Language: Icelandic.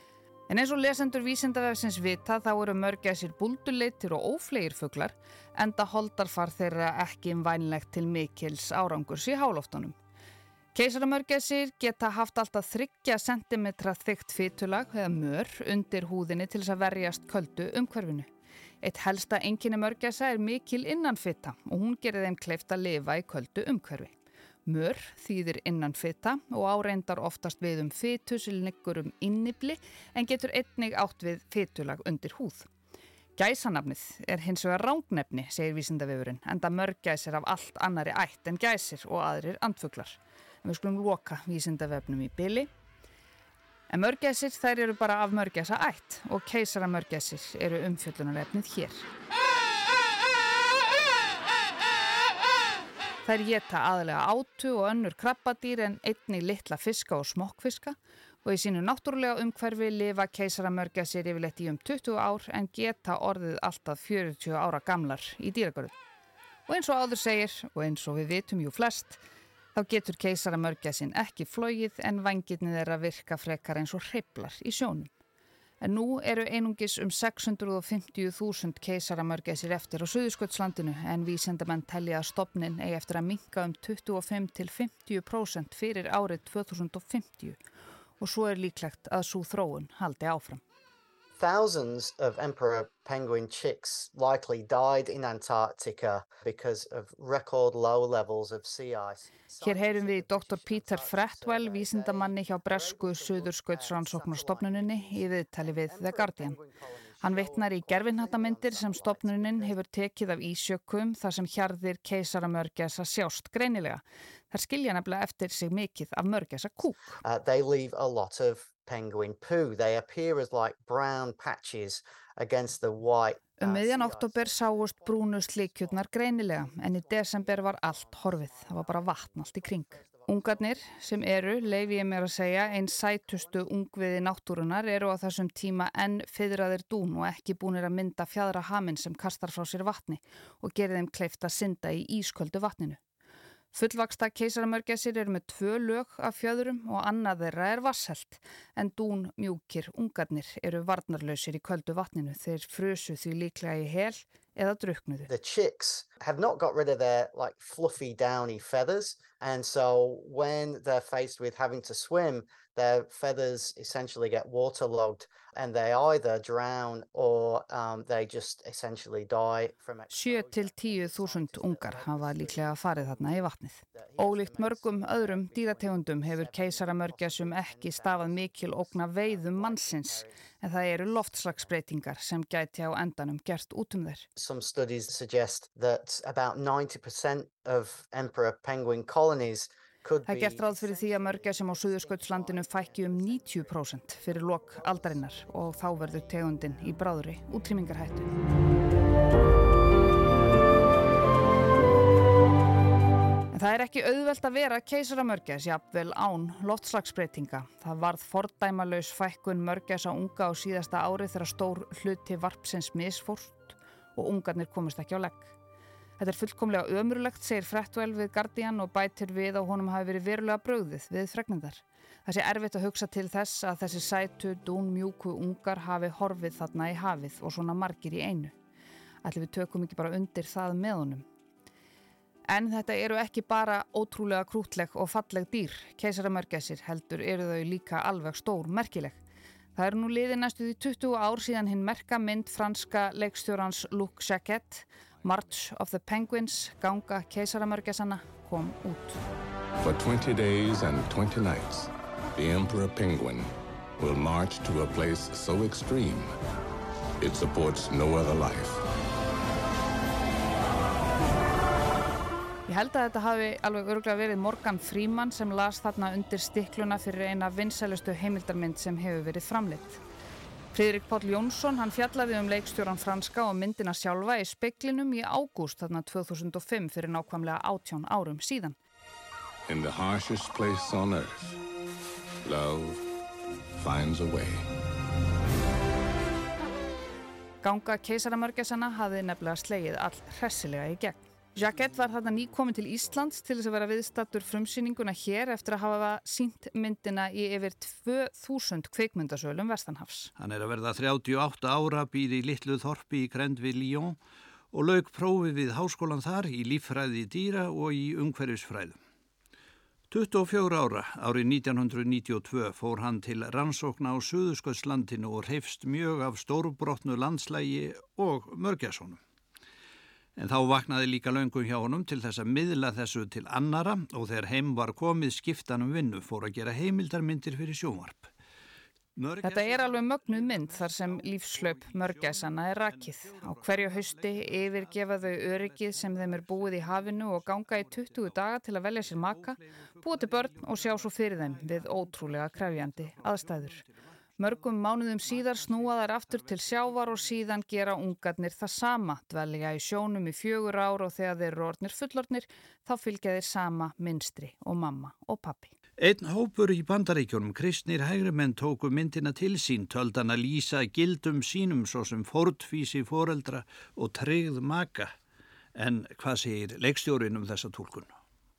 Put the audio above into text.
En eins og lesendur vísindavefsins vita þá eru mörgæsir búlduleitir og óflegir fuglar enda holdarfar þeirra ekki vænlegt til mikils árangurs í hálóftunum. Keisaramörgæsir geta haft alltaf 30 cm þygt fytulag eða mör undir húðinni til þess að verjast köldu umhverfinu. Eitt helsta enginni mörgæsa er mikil innanfitta og hún gerir þeim kleift að lifa í köldu umhverfi. Mör þýðir innanfitta og áreindar oftast við um fytu sem liggur um innibli en getur einnig átt við fytulag undir húð. Gæsanafnið er hins vegar rángnefni, segir vísindavefurinn, enda mörgæs er af allt annari ætt en gæsir og aðrir andfuglar. En við skulum loka vísindavefnum í byli. En mörgæsir þær eru bara af mörgæsa ætt og keisara mörgæsir eru umfjöllunarefnið hér. Þær geta aðlega átu og önnur krabbadýr en einni litla fiska og smokkfiska og í sínu náttúrulega umhverfi lifa keisaramörgæsir yfirleitt í um 20 ár en geta orðið alltaf 40 ára gamlar í dýragörðu. Og eins og áður segir, og eins og við vitum jú flest, þá getur keisaramörgæsin ekki flógið en vangirnið er að virka frekar eins og hreiplar í sjónum. En nú eru einungis um 650.000 keisaramörgæsir eftir á Suðursköldslandinu en vísendamenn telli að stopnin eigi eftir að minka um 25-50% fyrir árið 2050 og svo er líklegt að svo þróun haldi áfram. Thousands of emperor penguin chicks likely died in Antarctica because of record low levels of sea ice. Hér heyrum við Dr. Peter Fretwell, vísindamanni hjá Bresku Suðurskautsrannsóknarstofnuninni í viðtali við The Guardian. Hann vittnar í gerfinhattamindir sem stofnunin hefur tekið af ísjökum þar sem hjarðir keisaramörgjasa sjást greinilega. Það skilja nefnilega eftir sig mikið af mörgjasa kúk. Uh, penguin poo. They appear as like brown patches against the white. Um miðjan oktober sáust brúnu slikjurnar greinilega en í desember var allt horfið. Það var bara vatn allt í kring. Ungarnir sem eru, leif ég mér að segja, einn sætustu ungviði náttúrunar eru á þessum tíma enn fyrraðir dún og ekki búinir að mynda fjadra haminn sem kastar frá sér vatni og gerir þeim kleift að synda í ísköldu vatninu. Fullvaksta keisaramörgæsir eru með tvö lög af fjöðurum og annað þeirra er vasselt en dún mjúkir ungarnir eru varnarlausir í köldu vatninu þeir frusu því líklega í hel eða druknuðu. The chicks have not got rid of their like fluffy downy feathers and so when they're faced with having to swim their feathers essentially get waterlogged and they either drown or um, they just essentially die from 7 til 10.000 ungar hafa líklega farið þarna í vatnið. Ólíkt mörgum öðrum dýrategundum hefur keisaramörgjasum ekki stafað mikil ógna veiðum mannsins en það eru loftslagsbreytingar sem gæti á endanum gert út um þeir. Some studies suggest that about 90% of emperor penguin colonies Það er gert ráð fyrir því að mörgja sem á Suðursköldslandinu fækki um 90% fyrir lok aldarinnar og þá verður tegundin í bráðuri útrýmingarhættu. En það er ekki auðvelt að vera keisaramörgjas jafnvel án loftslagsbreytinga. Það varð fordæmalauðs fækkun mörgjas á unga á síðasta ári þegar stór hluti varpsins misfórst og ungarnir komist ekki á legg. Þetta er fullkomlega ömurlegt, segir Frettwell við Guardian og bætir við á honum hafi verið verulega bröðið við fregnindar. Það sé erfitt að hugsa til þess að þessi sætu, dún, mjúku ungar hafi horfið þarna í hafið og svona margir í einu. Ætli við tökum ekki bara undir það með honum. En þetta eru ekki bara ótrúlega krútleg og falleg dýr. Keisaramörgæsir heldur eru þau líka alveg stór merkileg. Það eru nú liðið næstuði 20 ár síðan hinn merka mynd franska leikstjórans Luc Jacquet March of the Penguins, ganga keisaramörgjasanna, kom út. For 20 days and 20 nights, the Emperor Penguin will march to a place so extreme, it supports no other life. Ég held að þetta hafi alveg öruglega verið Morgan Freeman sem las þarna undir stikluna fyrir eina vinsælustu heimildarmynd sem hefur verið framleitt. Fridrik Páll Jónsson, hann fjallaði um leikstjóran franska og myndina sjálfa í speklinum í ágúst þarna 2005 fyrir nákvæmlega átjón árum síðan. In the harshest place on earth, love finds a way. Ganga keisaramörgjasana hafði nefnilega slegið all hressilega í gegn. Jacquet var þarna nýkomin til Íslands til þess að vera viðstattur frumsýninguna hér eftir að hafa sínt myndina í yfir 2000 kveikmyndasölum Vestanhafs. Hann er að verða 38 ára, býr í Littlu Þorpi í Grend við Líón og laug prófi við háskólan þar í líffræði dýra og í umhverjusfræðum. 24 ára árið 1992 fór hann til rannsókna á Suðursköldslandinu og reyfst mjög af stórbrotnu landslægi og mörgjasónum. En þá vaknaði líka laungum hjá honum til þess að miðla þessu til annara og þegar heim var komið skiptanum vinnu fór að gera heimildarmyndir fyrir sjónvarp. Mörgæs... Þetta er alveg mögnuð mynd þar sem lífslaup mörgæsana er rakið. Á hverju hausti yfirgefa þau öryggið sem þeim er búið í hafinu og ganga í 20 daga til að velja sér maka, búið til börn og sjá svo fyrir þeim við ótrúlega krefjandi aðstæður. Mörgum mánuðum síðar snúa þær aftur til sjávar og síðan gera ungarnir það sama. Dvelja í sjónum í fjögur ár og þegar þeir eru orðnir fullornir þá fylgja þeir sama minstri og mamma og pappi. Einn hópur í bandaríkjónum, kristnir hægrimenn tóku myndina til sín, töldan að lýsa gildum sínum svo sem fordfísi foreldra og treyð maka. En hvað segir leikstjórin um þessa tólkun?